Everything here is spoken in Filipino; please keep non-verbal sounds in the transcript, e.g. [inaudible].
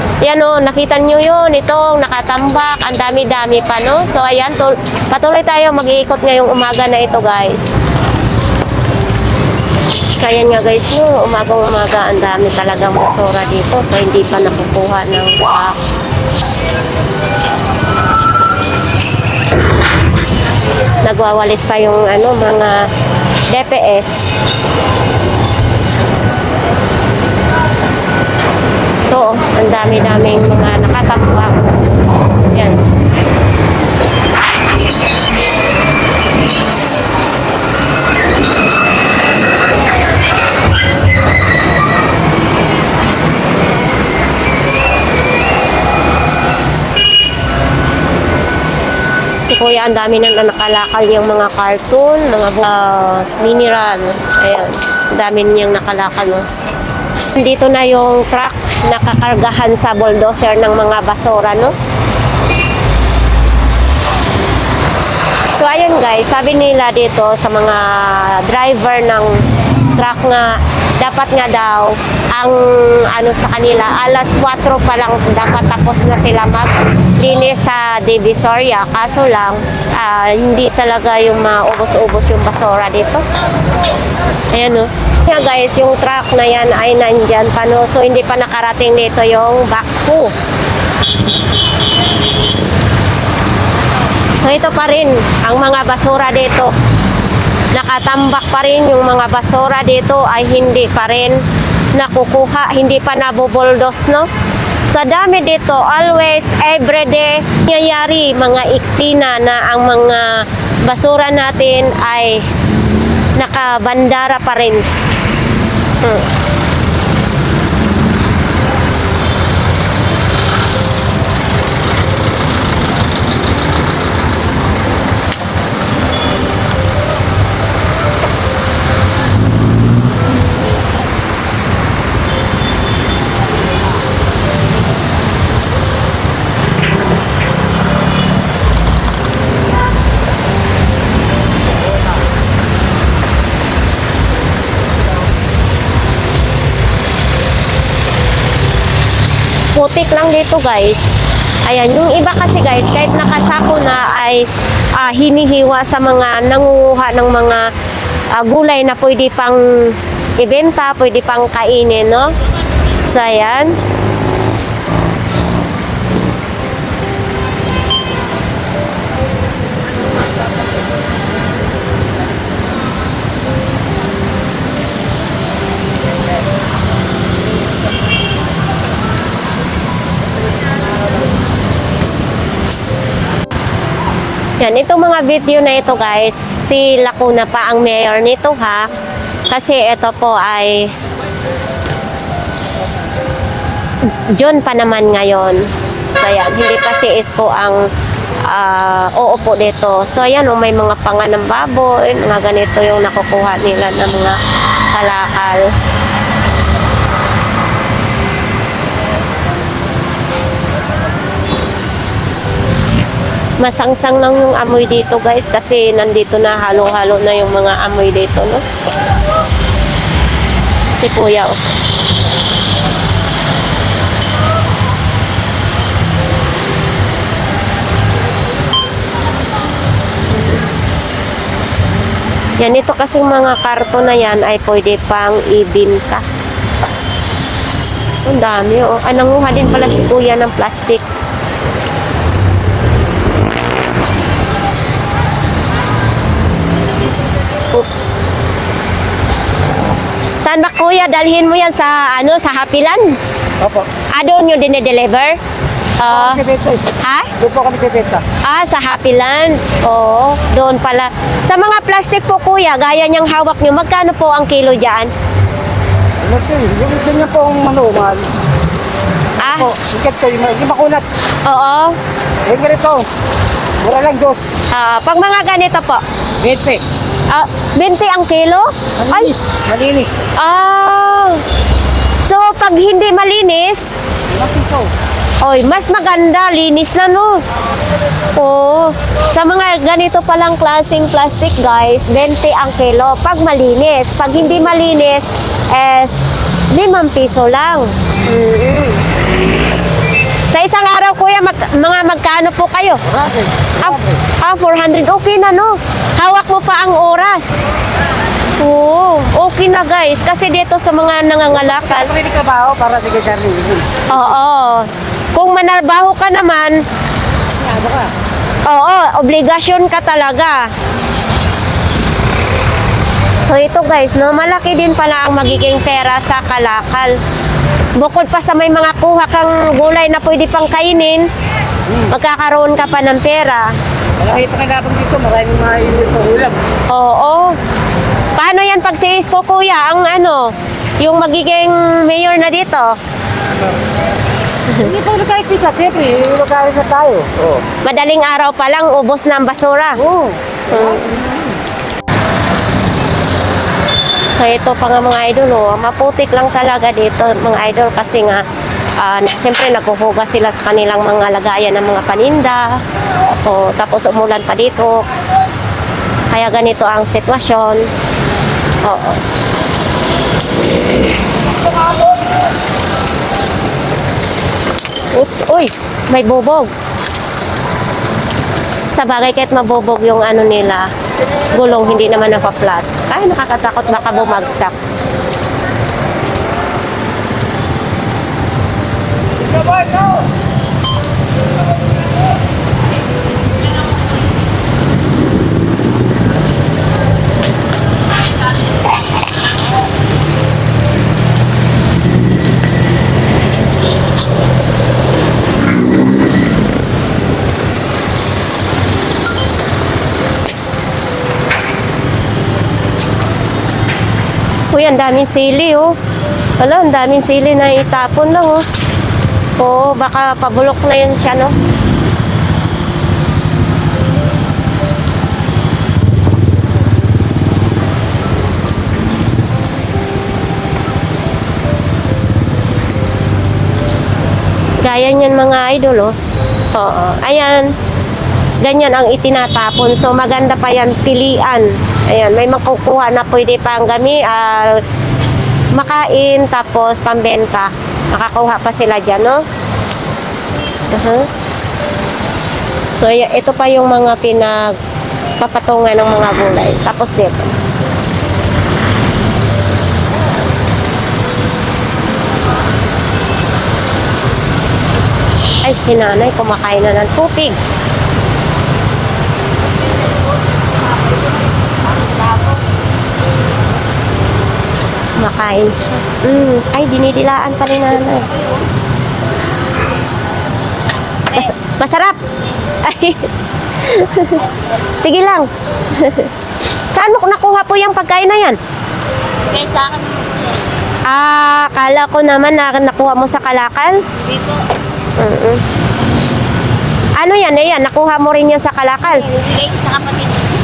Yan o, nakita nyo yun, itong nakatambak, ang dami-dami pa, no? So, ayan, tul- patuloy tayo mag-iikot ngayong umaga na ito, guys. So, ayan nga, guys, no, umagang-umaga, ang dami talagang basura dito. So, hindi pa nakukuha ng truck. Nagwawalis pa yung, ano, mga DPS. Ito, ang dami-daming mga nakatambak. Yan. Kuya, ang dami na nakalakal yung mga cartoon, mga uh, mineral. Ayan, ang dami niyang nakalakal. No? Dito na yung truck nakakargahan sa bulldozer ng mga basura, no? So, ayun guys, sabi nila dito sa mga driver ng truck nga, dapat nga daw, ang ano sa kanila, alas 4 pa lang dapat tapos na sila maglinis sa Divisoria. Kaso lang, ah, hindi talaga yung maubos-ubos yung basura dito. Ayan o. Kaya guys, yung truck na yan ay nandyan pa no. So hindi pa nakarating dito yung backhoe. So ito pa rin ang mga basura dito. Nakatambak pa rin yung mga basura dito ay hindi pa rin nakukuha, hindi pa nabubuldos no. Sa dami dito, always, everyday, nangyayari mga iksina na ang mga basura natin ay nakabandara pa rin. Hmm. Putik lang dito guys. Ayan, yung iba kasi guys, kahit nakasako na ay ah, hinihiwa sa mga nangunguha ng mga ah, gulay na pwede pang ibenta, pwede pang kainin, no? So, ayan. Yan, itong mga video na ito guys, si Lacuna pa ang mayor nito ha. Kasi ito po ay John pa naman ngayon. So yan, hindi pa si Isko ang ah, uupo dito. So yan, oh, may mga panga ng baboy, mga ganito yung nakukuha nila ng mga kalakal. Masangsang lang yung amoy dito guys kasi nandito na halo-halo na yung mga amoy dito no si kuya oh. yan ito kasing mga karton na yan ay pwede pang ibinta ang dami oh. Ah, nanguha din pala si kuya ng plastic Oops. Saan ba kuya? Dalhin mo yan sa ano sa Hapilan? Opo. Ah, doon yung dinedeliver? Ah, eh. ha? Doon po kami kibeta. Ah, sa Happyland. Oo, doon pala. Sa mga plastic po kuya, gaya niyang hawak niyo, magkano po ang kilo diyan? Ano po Yung ganyan po ang manuman. Ah, Po, ikat ko, yung yung makunat. oo. Yung ganito. Mura lang dos. Ah, pag mga ganito po. Gete. Ah, 20 ang kilo? Ay, Malinis. Malinis. ah. So, pag hindi malinis, Makito. oy, mas maganda, linis na no. Oo. Sa mga ganito palang klaseng plastic, guys, 20 ang kilo. Pag malinis. Pag hindi malinis, es 5 piso lang. Mm. Sa isang araw, kuya, mag- mga magkano po kayo? Grabe. Ah, ah, 400. Okay na, no? Hawak mo pa ang oras. Oo, okay na guys. Kasi dito sa mga nangangalakal, rin ka ba para di ka oo. Kung manarbaho ka naman, Ano ka? oo, obligasyon ka talaga. So ito guys, no, malaki din pala ang magiging pera sa kalakal. Bukod pa sa may mga kuha kang gulay na pwede pang kainin, magkakaroon ka pa ng pera. Malaki pa kagabang dito. Maraming mga inyo sa ulam. Oo. Paano yan pag si Isko, kuya? Ang ano, yung magiging mayor na dito? Hindi pa nagkahit pizza. Siyempre, nagkahit na tayo. Oo. Madaling araw pa lang, ubos na ang basura. Oo. So ito pa nga mga idol, oh, maputik lang talaga dito mga idol kasi nga ah, siyempre naghuhugas sila sa kanilang mga lagayan ng mga paninda. O, tapos umulan pa dito. Kaya ganito ang sitwasyon. Oo. Oops, uy, may bubog. Sa bagay kahit mabubog yung ano nila, gulong hindi naman napa-flat. Ay, nakakatakot baka bumagsak. Uy, ang daming sili, oh. Wala, ang daming sili na itapon lang, oh. Oo, baka pabulok na yun siya, no? Gaya niyan mga idol, oh. Oo. Ayan. Ganyan ang itinatapon. So maganda pa yan pilian. Ayan, may makukuha na pwede pang gami, ah, makain tapos pambenta. Makakuha pa sila diyan, no? Uh-huh. So y- ito pa yung mga pinagpapatungan ng mga gulay. Tapos dito. Ay, si nanay kumakain na ng tubig. Makain siya. Mm, ay, dinidilaan pa ni nanay. Mas- masarap! Ay. [laughs] Sige lang. [laughs] Saan mo nakuha po yung pagkain na yan? Kaya sa akin, Ah, kala ko naman na nakuha mo sa kalakal. dito, Mm-mm. Ano yan? Ayan, nakuha mo rin yan sa kalakal. ibigay ko sa kapatid.